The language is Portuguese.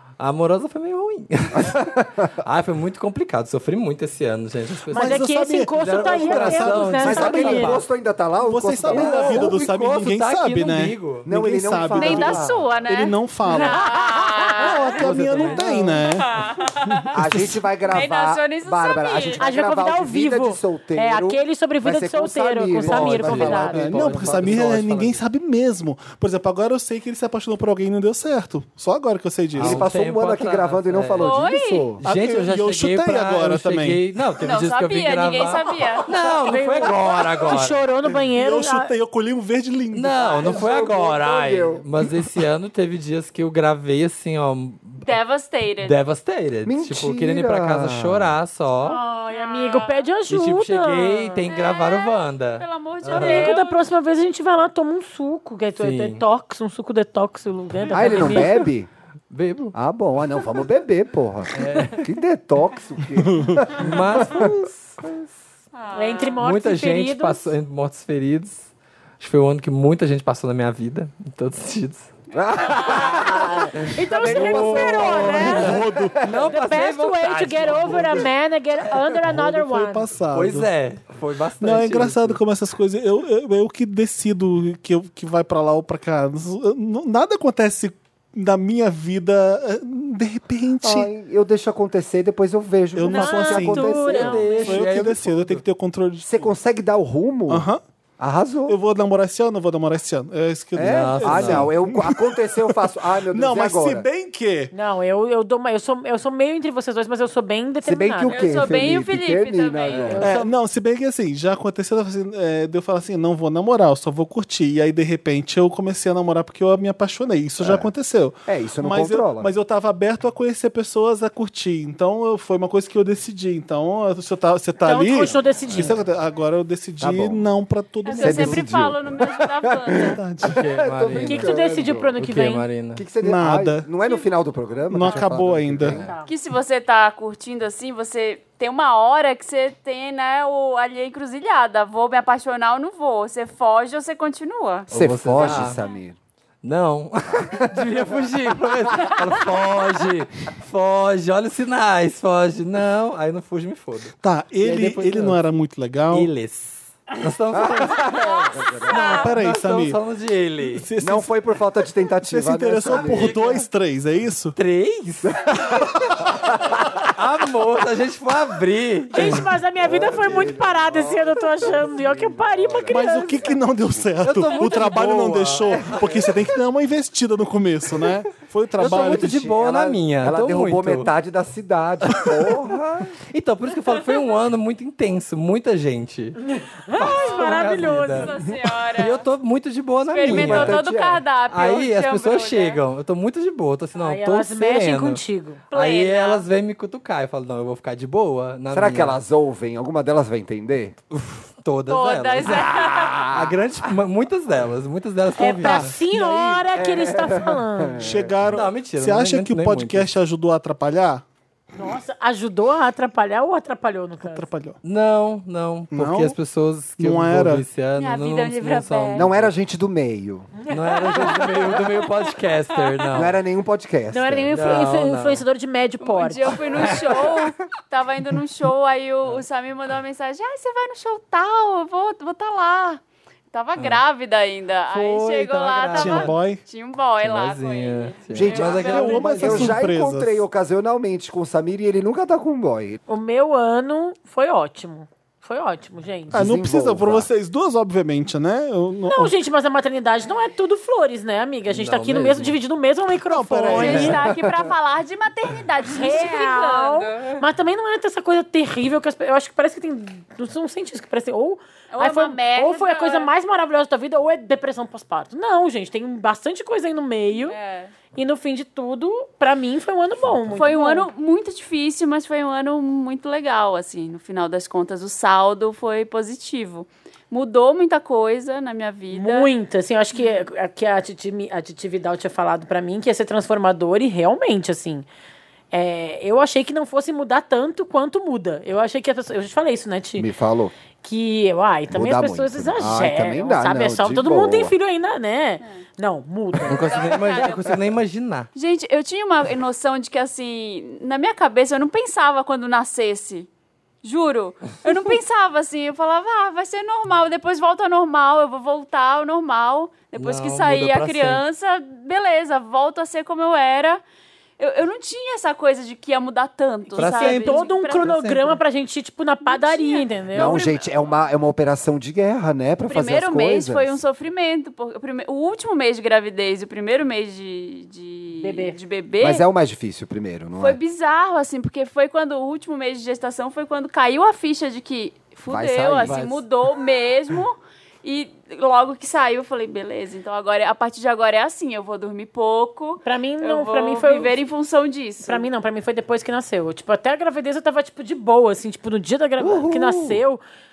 A amorosa foi meio ruim. ah, foi muito complicado. Sofri muito esse ano, gente. As pessoas- Mas, é eu que esse sabia- encosto deram tá uma aí há abração, tempos, né? Mas Essa aquele família. encosto ainda tá lá? o Vocês encosto tá sabem lá? da vida do o Samir, encosto ninguém tá aqui sabe, no né? umbigo. Não, ninguém ele não sabe fala. Nem vida da dele. sua, né? Ah, Ele não fala. Não, aqui a minha não tem, né? A gente vai gravar. Nem nasceu, nem sou Bárbara, a Samir. gente A vai gente vai gravar convidar o ao de vida vivo. de solteiro. É, aquele sobre Vai vida de ser com o solteiro, Samir, com o né? Samir Vai falar convidado. dele. É, pode, não, porque pode, Samir pode falar ninguém disso. sabe mesmo. Por exemplo, agora eu sei que ele se apaixonou por alguém e não deu certo. Só agora que eu sei disso. Ele um passou tempo um ano aqui atrás, gravando e não é. falou Foi? disso. Ah, Gente, eu já eu- eu cheguei chutei pra... agora eu também. cheguei- Não, teve Não dias que eu vim sabia, gravar. ninguém sabia. Não, não foi um agora, agora. Tu tá chorou no E banheiro. Ah, eu chutei, eu colhi um verde lindo. Não, não foi joguei, agora. foi ai. eu. Mas esse ano teve dias que eu gravei assim, ó. Devastated. Devastated. Tipo, Mentira! querendo ir pra casa chorar só. Ai, ah, Amigo, pede e ajuda. tipo, cheguei e tem que gravar o Wanda. É, Pelo amor de Amigo, Deus. da próxima vez a gente vai lá, toma um suco, que é Sim. detox, um suco detox no lugar da Ah, ele não academia. bebe? Bebo. Ah, bom. Ah, não, vamos beber, porra. É. Que detox o quê? Mas É entre mortos muita e gente feridos. passou entre mortos e feridos. Acho que foi o ano que muita gente passou na minha vida, em todos os sentidos. Então você recuperou, né? Não The best way to get over a man is get under another Foi one. passado. Pois é, foi bastante. Não, é engraçado como essas coisas. Eu, eu, eu que decido que, eu, que vai pra lá ou pra cá. Eu não- Nada acontece na minha vida eh, de repente. Ai, eu deixo acontecer, depois eu vejo. Eu não se sou assim. acontecer. Não. Sou é eu que decido, eu tenho que ter o controle de. Você consegue dar o rumo? Aham. Arrasou. Eu vou namorar esse ano, eu vou namorar esse ano. É isso que eu É? Nossa, ah, não. não. Eu, aconteceu, eu faço. Ah, meu Deus, Não, e mas agora? se bem que. Não, eu, eu, dou uma, eu, sou, eu sou meio entre vocês dois, mas eu sou bem Se bem determinada. que o Eu quê, sou bem o Felipe Termina né? também. agora. É, não, se bem que assim, já aconteceu assim, é, de eu falar assim, não vou namorar, eu só vou curtir. E aí, de repente, eu comecei a namorar porque eu me apaixonei. Isso já aconteceu. É, isso não mas controla. Eu, mas eu tava aberto a conhecer pessoas, a curtir. Então, eu- foi uma coisa que eu decidi. Então, você tá, você tá Então, tu ali... continuou decidindo. Isso acontece. Agora eu decidi Tá bom. não pra todo mundo. É o que Você eu sempre decidiu. falo no meu da Wanda. O que, que Marina? tu decidiu pro ano O que que, vem? Marina? O que, que você Nada. Ah, não é no final do programa? Não que eu tinha acabou falado? ainda. Que se você tá curtindo assim, você tem uma hora que você tem, né, o, ali a encruzilhada. Vou me apaixonar ou não vou? Você foge ou você continua? Você Ou você foge, tá- dá- Samir. Não. Devia fugir. Ela foge, foge, olha os sinais, foge. Não, aí não fuge, me foda. Tá, aí ele, depois ele não. não era muito legal. Eles. Nós estamos falando, Não, peraí, nós estamos Samir. falando de ele. Você se, Não foi por falta de tentativa. você se interessou né, Samir? por dois, três, é isso? Três? Amor, se a gente for abrir. É Gente, mas a minha vida foi muito parada esse ano, eu tô achando. E olha que eu pari pra criança. Mas o que que não deu certo? tô muito O trabalho não boa. É. deixou, porque você tem que dar uma investida no começo, né? Foi o Eu tô trabalho. muito de boa ela, na minha. Ela tô derrubou muito. metade da cidade. Porra! Então, por isso que eu falo, foi um ano muito intenso, muita gente. Maravilhoso. Nossa senhora. E eu tô muito de boa na Experimentou minha. Então, todo o cardápio. Aí as chambrulha. pessoas chegam, eu tô muito de boa, tô assim, não, Aí tô elas mexem sereno. contigo. Aí Plena. elas vêm me cutucar, eu falo, não, eu vou ficar de boa. na Será minha. que elas ouvem? Alguma delas vai entender? Todas, Todas. né? é. elas. A grande, ma- muitas delas, muitas delas Ah, estão É ouvindo. pra senhora que ele está falando. Chegaram. Não, mentira, Você não acha nem- que o nem podcast ajudou a atrapalhar? Nossa, ajudou a atrapalhar ou atrapalhou no caso? Atrapalhou. Não, não, porque Não? as pessoas que Não eu era? envolvi esse ano Minha não, vida é um não, livro não são... aberto. Não era gente do meio. Não era gente do meio, do meio podcaster, não. Não era nenhum podcast. Não era nenhum influ- Não, influ- não. influenciador de médio Um porte. dia eu fui num show, tava indo num show, aí o, o Samir mandou uma mensagem: Ah, você vai no show tal, eu vou estar vou tá lá. Tava grávida ainda. aí Ah. Foi, chegou tava lá, Tá grávida. Tinha tava. boy? Tinha um boy lá com Boazinha, ele. sim. Gente, é Mas é eu, aquela- eu amo essas eu já surpresas. encontrei ocasionalmente com o Samir e ele nunca tá com um boy. O meu ano foi ótimo. Foi ótimo, gente. Ah, não precisa, por Desenvolva. vocês duas, obviamente, né? Eu não, Não, gente, mas a maternidade não é tudo flores, né, amiga? A gente tá Não aqui no mesmo, mesmo. dividindo o mesmo A peraí. microfone. gente tá aqui pra falar de maternidade, real. justificando. né? Mas também não é essa coisa terrível que as, pe- eu acho que parece que tem não são cientistas que parecem ou Ou ai, é foi, uma merda, ou foi a coisa é. mais maravilhosa da vida ou é depressão pós-parto. Não, gente, tem bastante coisa aí no meio É. e no fim de tudo, pra mim foi um ano bom, muito Foi um bom. ano muito difícil, mas foi um ano muito legal, assim. No final das contas, o saldo foi positivo. Mudou muita coisa na minha vida. Muito, assim, eu acho que, é- que a, Titi, Mi- a Titi Vidal tinha falado pra mim que ia ser transformador e realmente, assim, é, eu achei que não fosse mudar tanto quanto muda. Eu achei que a pessoa, eu já te falei isso, né, Ti? Me falou. que eu, ai, também Muda as pessoas muito, né? Ai, exageram, também dá, sabe? não, é só, de todo boa. mundo tem filho ainda, né? É. Não, muda. Não consigo nem imaginar, não consigo nem imaginar. Gente, eu tinha uma noção de que, assim, na minha cabeça, eu não pensava quando nascesse. Juro. Eu não pensava assim. Eu falava, ah, vai ser normal. Depois volta ao normal, eu vou voltar ao normal. Depois Não, que sair muda a pra criança, beleza, volto a ser como eu era. Eu, eu não tinha essa coisa de que ia mudar tanto, Pra sabe? sempre. Todo um Pra- cronograma pra gente ir, tipo, na padaria, entendeu? Não, gente, é uma, é uma operação de guerra, né? Pra O fazer as primeiro mês coisas. foi um sofrimento. Porque o, prime- o último mês de gravidez e o primeiro mês de, de Bebê. de bebê Mas é o mais difícil, primeiro, não Foi é? bizarro, assim, porque foi quando o último mês de gestação foi quando caiu a ficha de que Vai fudeu, sair, assim, vai- mudou mesmo. E logo que saiu, eu falei, beleza, então agora, a partir de agora é assim, eu vou dormir pouco. Pra mim, eu não. vou Pra mim foi. um viver em função disso. Pra mim, não. Pra mim foi depois que nasceu. Tipo, até a gravidez eu tava, tipo, de boa, assim. Tipo, no dia da gra... que nasceu,